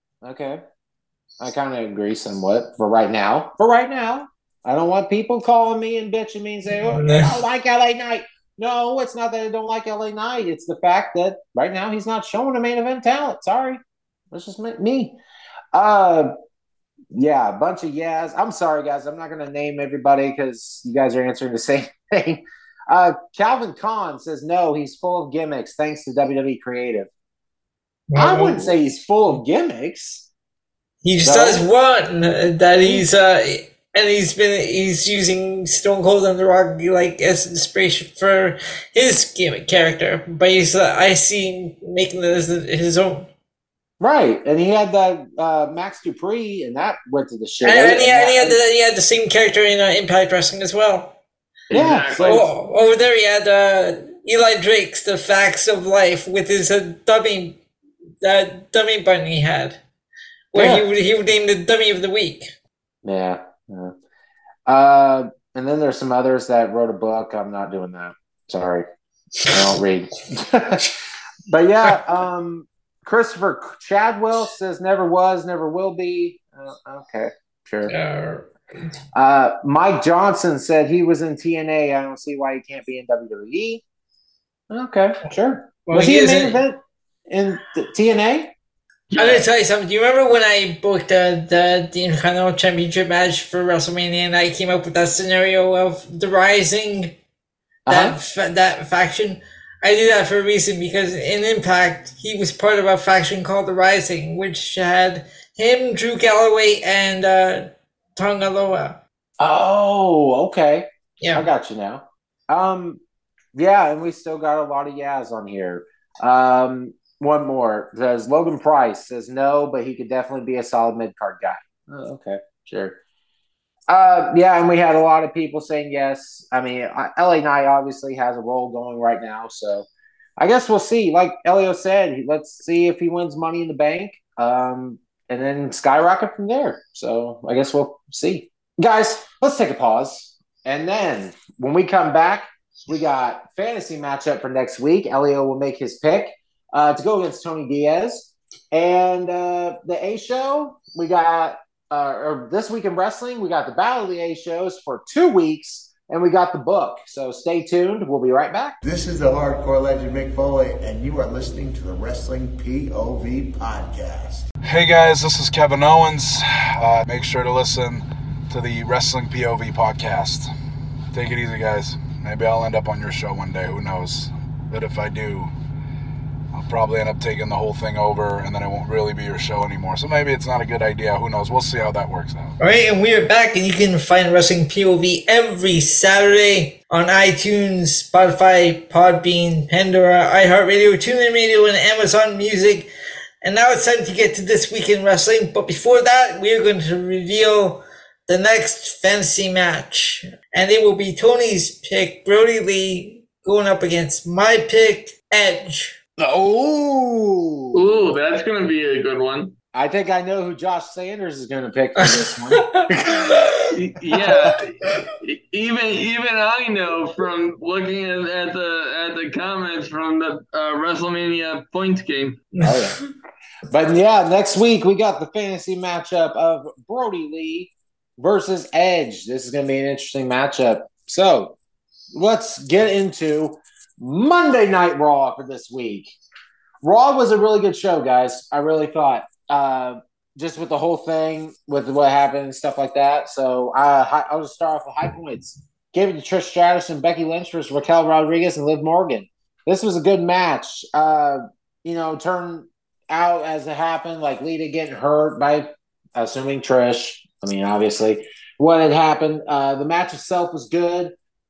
Okay, I kind of agree somewhat for right now. For right now, I don't want people calling me and bitching me and saying, "Oh, I don't like LA Knight." No, it's not that I don't like LA Knight. It's the fact that right now he's not showing a main event talent. Sorry, that's just me. Uh, yeah, a bunch of yeahs. I'm sorry, guys. I'm not going to name everybody because you guys are answering the same thing. Uh, Calvin Kahn says no. He's full of gimmicks thanks to WWE Creative. I wouldn't say he's full of gimmicks. He just does one that he's uh and he's been he's using Stone Cold and The Rock like as inspiration for his gimmick character, but he's uh, I see making as his own. Right, and he had that uh, Max Dupri, and that went to the shit. And, and, he, and he had the he had the same character in uh, Impact Wrestling as well. Yeah, Exactly. so- Oh, over there, he had uh, Eli Drake's "The Facts of Life" with his uh, dummy, uh, dummy button he had, where Yeah. he would he would name the dummy of the week. Yeah. yeah. Uh, and then there's some others that wrote a book. I'm not doing that. Sorry. I don't read. but yeah, um, Christopher Chadwell says never was, never will be. Uh, okay, sure. Uh, Mike Johnson said he was in TNA. I don't see why he can't be in WWE. Okay, sure. well, was he he, in is main event in the TNA? I'm gonna tell you something. Do you remember when I booked the the, the Intercontinental Championship match for WrestleMania, and I came up with that scenario of the Rising, that Uh-huh. fa- that faction? I did that for a reason because in Impact he was part of a faction called the Rising, which had him, Drew Galloway, and uh, Tonga Loa. Oh, okay. Yeah. I got you now. Um, yeah, and we still got a lot of yas on here. Um, one more says Logan Price says no, but he could definitely be a solid mid card guy. Oh, okay, sure. Uh, yeah, and we had a lot of people saying yes. I mean, LA Knight obviously has a role going right now, so I guess we'll see. Like Elio said, let's see if he wins Money in the Bank, um, and then skyrocket from there. So I guess we'll see. Guys, let's take a pause. And then when we come back, we got fantasy matchup for next week. Elio will make his pick uh, to go against Tony Diaz. And uh, the A show, we got, uh, or this week in wrestling, we got the Battle of the A shows for two weeks, and we got the book. So stay tuned. We'll be right back. This is the hardcore legend Mick Foley, and you are listening to the Wrestling POV podcast. Hey guys, this is Kevin Owens. Uh, make sure to listen to the Wrestling POV podcast. Take it easy, guys. Maybe I'll end up on your show one day. Who knows? But if I do, I'll probably end up taking the whole thing over, and then it won't really be your show anymore. So maybe it's not a good idea. Who knows? We'll see how that works out. All right, and we are back, and you can find Wrestling POV every Saturday on iTunes, Spotify, Podbean, Pandora, iHeartRadio, TuneIn Radio, and Amazon Music. And now it's time to get to this week in wrestling. But before that, we are going to reveal the next fantasy match, and it will be Tony's pick, Brodie Lee, going up against my pick, Edge. Oh, Ooh, that's gonna be a good one. I think I know who Josh Sanders is going to pick for this one. yeah, even even I know from looking at, at the at the comments from the uh, WrestleMania points game. Oh, yeah. But yeah, next week we got the fantasy matchup of Brodie Lee versus Edge. This is going to be an interesting matchup. So let's get into Monday Night Raw for this week. Raw was a really good show, guys. I really thought. Uh, just with the whole thing, with what happened and stuff like that. So uh, I'll just start off with high points. Gave it to Trish Stratus and Becky Lynch versus Raquel Rodriguez and Liv Morgan. This was a good match. Uh, you know, turned out as it happened, like Lita getting hurt by assuming Trish. I mean, obviously, what had happened. Uh, the match itself was good.